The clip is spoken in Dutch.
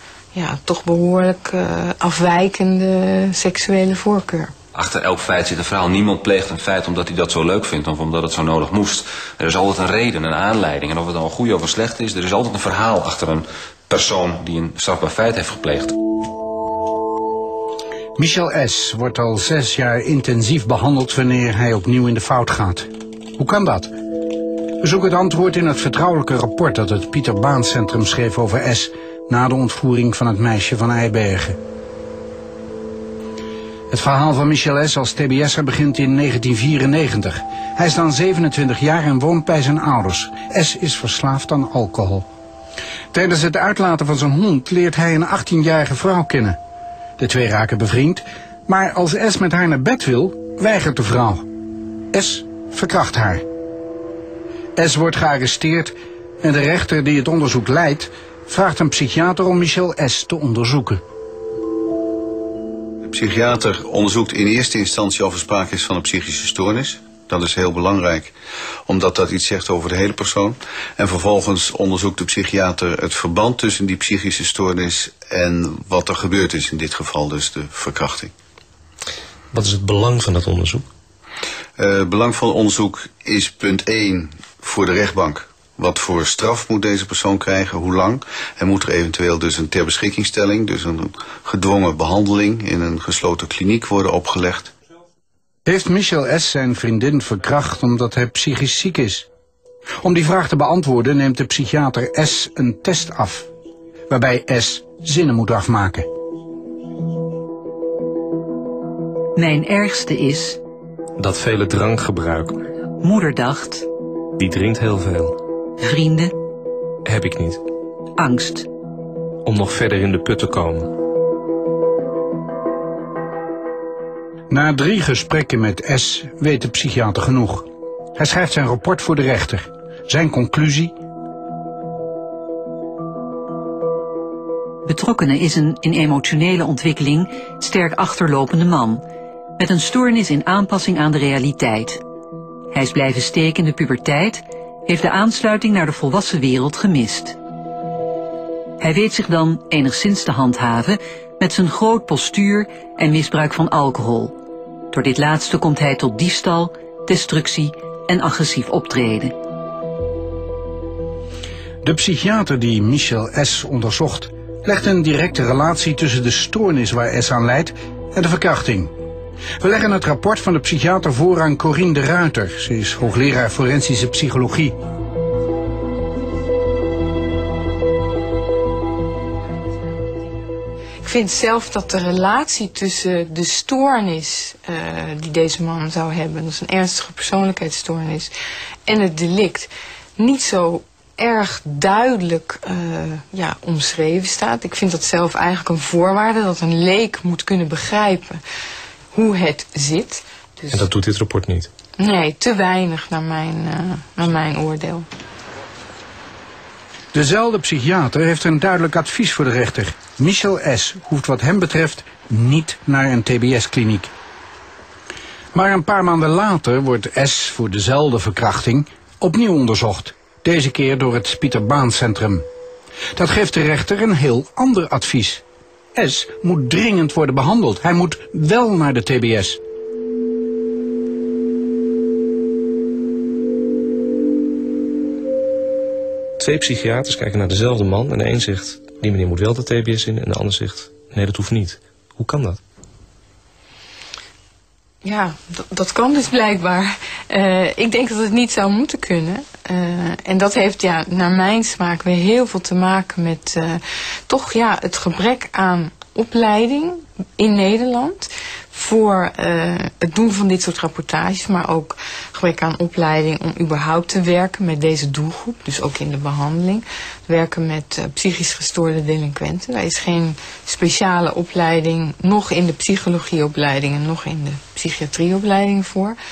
ja, toch behoorlijk afwijkende seksuele voorkeur achter elk feit zit een verhaal. Niemand pleegt een feit omdat hij dat zo leuk vindt of omdat het zo nodig moest. Er is altijd een reden, een aanleiding. En of het dan goed of slecht is, er is altijd een verhaal achter een persoon die een strafbaar feit heeft gepleegd. Michel S. wordt al zes jaar intensief behandeld wanneer hij opnieuw in de fout gaat. Hoe kan dat? We zoeken het antwoord in het vertrouwelijke rapport dat het Pieter Baan Centrum schreef over S. na de ontvoering van het meisje van Eibergen. Het verhaal van Michel S. als TBS'er begint in 1994. Hij is dan 27 jaar en woont bij zijn ouders. S. is verslaafd aan alcohol. Tijdens het uitlaten van zijn hond leert hij een 18-jarige vrouw kennen. De twee raken bevriend, maar als S. met haar naar bed wil, weigert de vrouw. S. verkracht haar. S. wordt gearresteerd en de rechter die het onderzoek leidt... vraagt een psychiater om Michel S. te onderzoeken psychiater onderzoekt in eerste instantie of er sprake is van een psychische stoornis. Dat is heel belangrijk, omdat dat iets zegt over de hele persoon. En vervolgens onderzoekt de psychiater het verband tussen die psychische stoornis en wat er gebeurd is in dit geval, dus de verkrachting. Wat is het belang van dat onderzoek? Uh, belang van onderzoek is punt 1 voor de rechtbank. Wat voor straf moet deze persoon krijgen? Hoe lang? En moet er eventueel dus een ter beschikkingstelling, dus een gedwongen behandeling in een gesloten kliniek worden opgelegd? Heeft Michel S. zijn vriendin verkracht omdat hij psychisch ziek is? Om die vraag te beantwoorden neemt de psychiater S. een test af, waarbij S. zinnen moet afmaken. Mijn ergste is... Dat vele drank gebruiken. Moeder dacht... Die drinkt heel veel. Vrienden? Heb ik niet. Angst? Om nog verder in de put te komen. Na drie gesprekken met S weet de psychiater genoeg. Hij schrijft zijn rapport voor de rechter. Zijn conclusie? Betrokkenen is een in emotionele ontwikkeling sterk achterlopende man. Met een stoornis in aanpassing aan de realiteit. Hij is blijven steken in de puberteit, heeft de aansluiting naar de volwassen wereld gemist. Hij weet zich dan enigszins te handhaven met zijn groot postuur en misbruik van alcohol. Door dit laatste komt hij tot diefstal, destructie en agressief optreden. De psychiater die Michel S. onderzocht, legt een directe relatie tussen de stoornis waar S aan leidt en de verkrachting. We leggen het rapport van de psychiater voor aan Corine de Ruiter. Ze is hoogleraar forensische psychologie. Ik vind zelf dat de relatie tussen de stoornis uh, die deze man zou hebben, dat is een ernstige persoonlijkheidsstoornis, en het delict, niet zo erg duidelijk uh, ja, omschreven staat. Ik vind dat zelf eigenlijk een voorwaarde dat een leek moet kunnen begrijpen hoe het zit. Dus, en dat doet dit rapport niet? Nee, te weinig naar mijn, uh, naar mijn oordeel. Dezelfde psychiater heeft een duidelijk advies voor de rechter. Michel S. hoeft wat hem betreft niet naar een tbs-kliniek. Maar een paar maanden later wordt S. voor dezelfde verkrachting opnieuw onderzocht. Deze keer door het Pieter Baan Centrum. Dat geeft de rechter een heel ander advies. S. moet dringend worden behandeld. Hij moet wel naar de tbs. Twee psychiaters kijken naar dezelfde man en de een zegt... die meneer moet wel de tbs in en de ander zegt... nee, dat hoeft niet. Hoe kan dat? Ja, dat kan dus blijkbaar. Uh, ik denk dat het niet zou moeten kunnen. Uh, en dat heeft ja, naar mijn smaak weer heel veel te maken met uh, toch ja, het gebrek aan opleiding in Nederland voor uh, het doen van dit soort rapportages, maar ook gebrek aan opleiding om überhaupt te werken met deze doelgroep, dus ook in de behandeling. Werken met psychisch gestoorde delinquenten. Daar is geen speciale opleiding, nog in de psychologieopleidingen, nog in de psychiatrieopleiding voor.